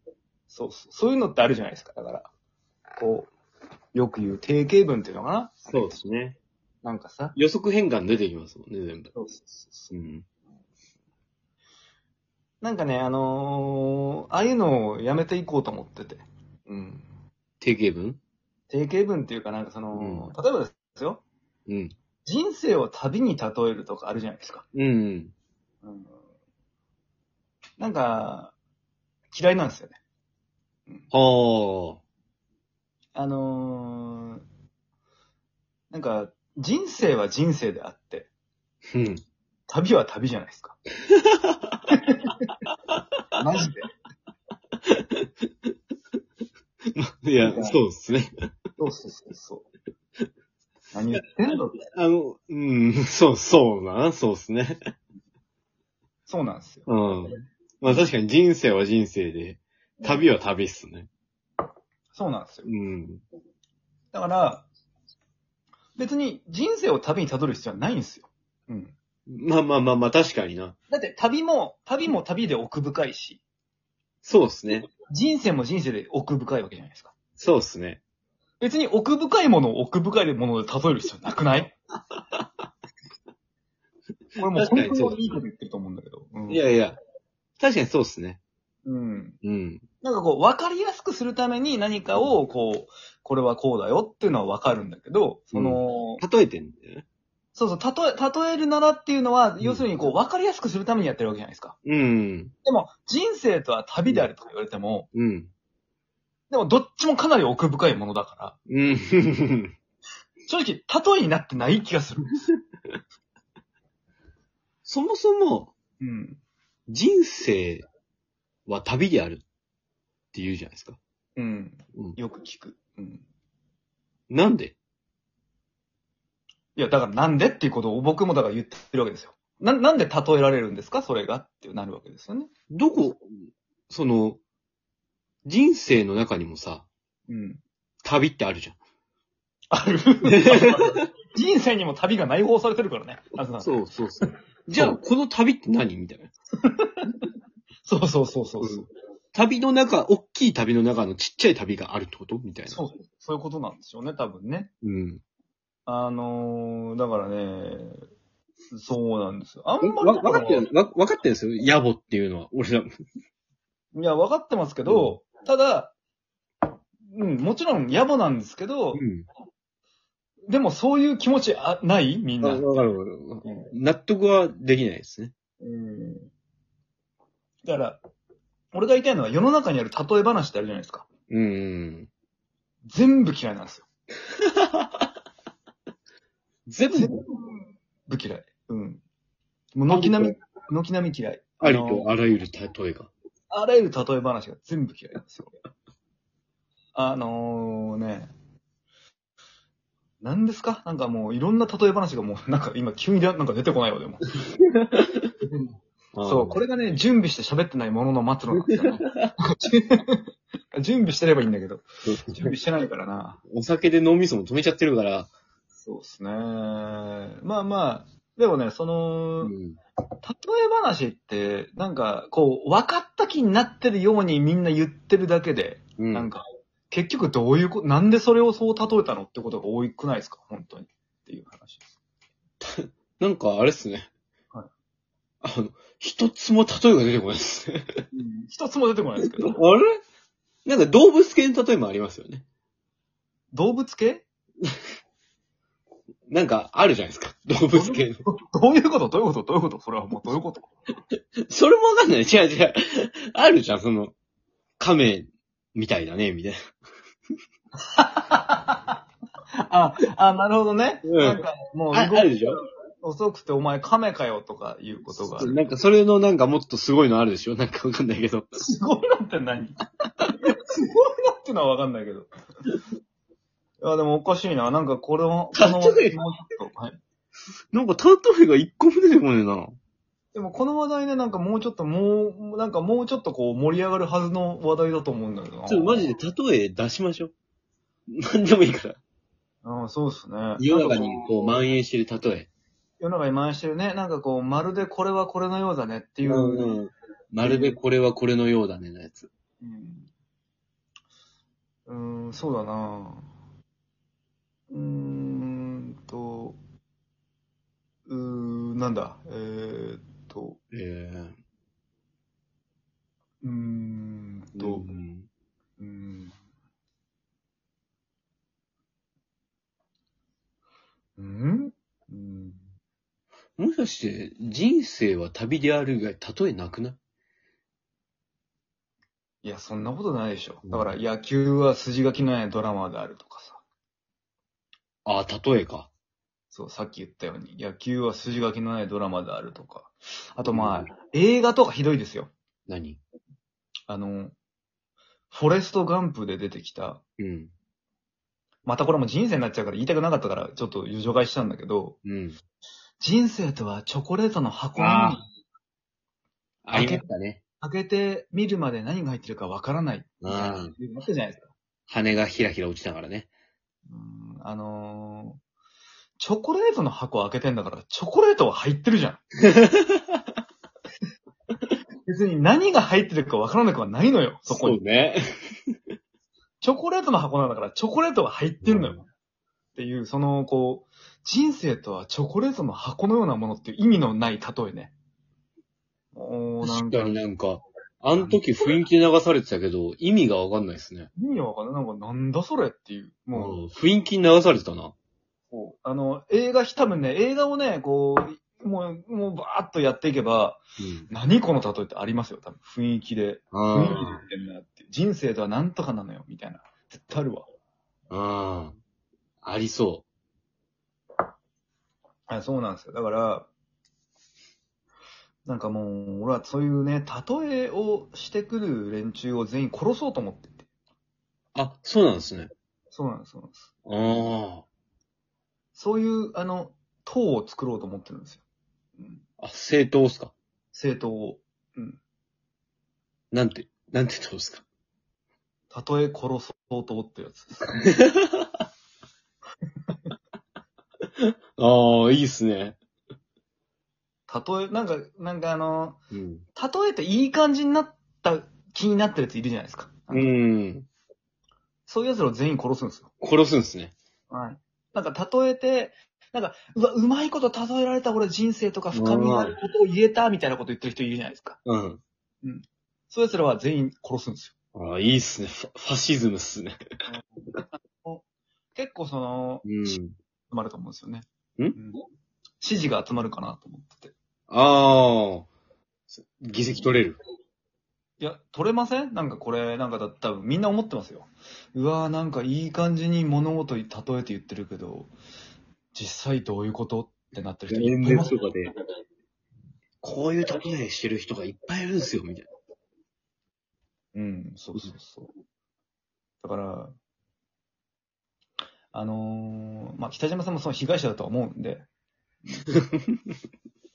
そうそう。そういうのってあるじゃないですか。だから、こう、よく言う定型文っていうのかなそうですね。なんかさ。予測変換出てきますもんね、全部。そうそうそうそううん。なんかね、あのーああいうのをやめていこうと思ってて。うん。定型文定型文っていうかなんかその、例えばですよ。うん。人生を旅に例えるとかあるじゃないですか。うん。うん、なんか、嫌いなんですよね。はあのーなんか、人生は人生であって、あ。うん。旅は旅じゃないです か。マジで。いや、そうですね。そうそうそうそう。何言ってんのって。あの、うん、 そう、そうだな、そうですね。そうなんですよ。うん。まあ確かに人生は人生で、旅は旅っすね。そうなんですよ。うん。だから、別に人生を旅にたどる必要はないんですよ。うん。まあまあまあまあ、確かにな。だって旅も、旅も旅で奥深いし、そうですね。人生も人生で奥深いわけじゃないですか。そうですね。別に奥深いものを奥深いもので例える必要なくない 俺もう本当にいいこと言ってると思うんだけど。うん、いやいや。確かにそうですね。うん。うん。なんかこう、わかりやすくするために何かを、こう、これはこうだよっていうのはわかるんだけど、その、例えてんだよね。そうそう、たとえ、例えるならっていうのはん、要するにこう、わかりやすくするためにやってるわけじゃないですか。うん。でも、人生とは旅であるとか言われても、うん。でもどっちもかなり奥深いものだかうん。 ら、正直、例えになってない気がする。そもそも、うん。人生は旅であるって言うじゃないですか。うん。うん。よく聞く。うん。なんでいや、だからなんでっていうことを僕もだから言ってるわけですよ。な、なんで例えられるんですかそれがってなるわけですよね。どこ、その、人生の中にもさ、うん。旅ってあるじゃん。あ る。人生にも旅が内包されてるからね。あそうそうそうそう。 じゃあ、この旅って何みたいな。そうそうそうそう。うん旅の中、大きい旅の中のちっちゃい旅があるってことみたいな。そうそう。そういうことなんですよね、多分ね。うん。あのー、だからね、そうなんですよ。あんまりわ、だわらかってる、わ、わかってるんですよ。野暮っていうのは。俺らも。いや、わかってますけど、ただ、うん、もちろん野暮なんですけど、ん。でもそういう気持ちあないみんわな。わかるわかる。う納得はできないですね。んだから、俺が言いたいのは世の中にある例え話ってあるじゃないですか。うん。全部嫌いなんですよ。全部、全部嫌い。うん。もう軒並み、軒並み嫌い。ありあとのあらゆる例えが。あらゆる例え話が全部嫌いなんですよ。あのー、ね。何ですかなんかもういろんな例え話がもうなんか今急にだなんか出てこないわ、でも。そう、これ。れがね、準備して喋ってないものの末路なんですよね。準備してればいいんだけど、準備してないからな。お酒で脳みそも止めちゃってるから。そうですね。まあまあ、でもね、その、例えん。話って、なんか、こう、分かった気になってるようにみんな言ってるだけで、うんなんか、結局どういうこと、なんでそれをそう例えたのってことが多くないですか本当に。っていう話。なんかあれっすね。はいあの、一つも例えが出てこないっすね。一つも出てこないですけあ れど。なんか動物系の例えもありますよね。動物系 なんかあるじゃないですか。動物系の。どういうことどういうことどういうことそれはもうどういうこと それもわかんない。違う違う。あるじゃん、その、亀みたいだね、みたいな。あ、あ、なるほどね。うんなんか、もうああるでしょ遅くてお前亀かよとかいうことがある。なんかそれのなんかもっとすごいのあるでしょなんかわかんないけど。 すごいなって何 すごいなってのはわかんないけど。いや、でもおかしいな。なんかこれを、このかっこいいもうちょっと、はい。なんか例えが一個も出てこねえな。でもこの話題ね、なんかもうちょっともう、なんかもうちょっとこう盛り上がるはずの話題だと思うんだけどな。ちょっとマジで例え出しましょう。なんでもいいから。うん、そうですね。世の中にこうなんか蔓延してる例え。世の中に回してるね。なんかこう、まるでこれはこれのようだねっていう。うんまるでこれはこれのようだねのやつ。うん、うーんそうだなうーんと、うーん、なんだ、えー、っと、えー、うーんと、ううんーん。うんうんもしかして、人生は旅である以外、例えなくないいや、そんなことないでしょ。だから、野球は筋書きのないドラマであるとかさ。ああ、例えか。そう、さっき言ったように、野球は筋書きのないドラマであるとか。あとまあ、映画とかひどいですよ。何あの、フォレストガンプで出てきた、うん。またこれも人生になっちゃうから言いたくなかったからちょっと除外したんだけど、うん。人生とはチョコレートの箱のようにありましたね。開けてみるまで何が入ってるかわからない。ああなったじゃないですか。羽がひらひら落ちながらね。うん、あのーチョコレートの箱を開けてんだから、チョコレートは入ってる じゃん。別に何が入ってるかわからなくはないのよ、そこに。うね。チョコレートの箱なんだから、チョコレートは入ってるのよ。うんっていう、その、こう、人生とはチョコレートの箱のようなものっていう意味のない例えね。おー、な確んかか、になんか、あの時雰囲気で流されてたけど、意味がわかんないですね。意味わかんない。なんか、なんだそれっていう。うもう、ん。雰囲気に流されてたな。こうあの、映画、多分ね、映画をね、こう、もう、もうバーッとやっていけば、うん。何この例えってありますよ、多分。雰囲気で。雰囲気で言あってんなって。人生とはなんとかなのよ、みたいな。絶対あるわ。あ。ああ。ありそあそうなんですよ。だから、なんかもう、俺はそういうね、例えをしてくる連中を全員殺そうと思ってて。う。あ、そうなんですね。そうなんです、そうなんです。あそういう、あの、党を作ろうと思ってるんですよ。うん。あ。あ、正当っすか政党を。なんて、なんてどうっすかたえ殺そう党ってやつです。ああ、いいっすね。たとえ、なんか、なんかあの、うん。たとえっていい感じになった気になってるやついるじゃないですか。うん。そういうやつらを全員殺すんですよ。殺すんすね。はい。なんか、例えて、なんか、うわ、うまいこと例えられた俺人生とか深みのあることを言えたみたいなこと言ってる人いるじゃないですか。うん。そういう奴らは全員殺すんですよ。ああ、いいっすね。ファファシズムっすね。結構その、集うん。まると思うんですよね。ん支持が集まるかなと思ってて。ああ、議席取れる。いや、取れませんなんかこれ、なんかだ多分みんな思ってますよ。うわーなんかいい感じに物事に例えて言ってるけど、実際どういうことってなってる人い演っぱいいま説すとかで、こういう例えしてる人がいっぱいいるんですよ、みたいうん、そうそうそう。だから、あのーまあ、北島さんもその被害者だとは思うんで。な。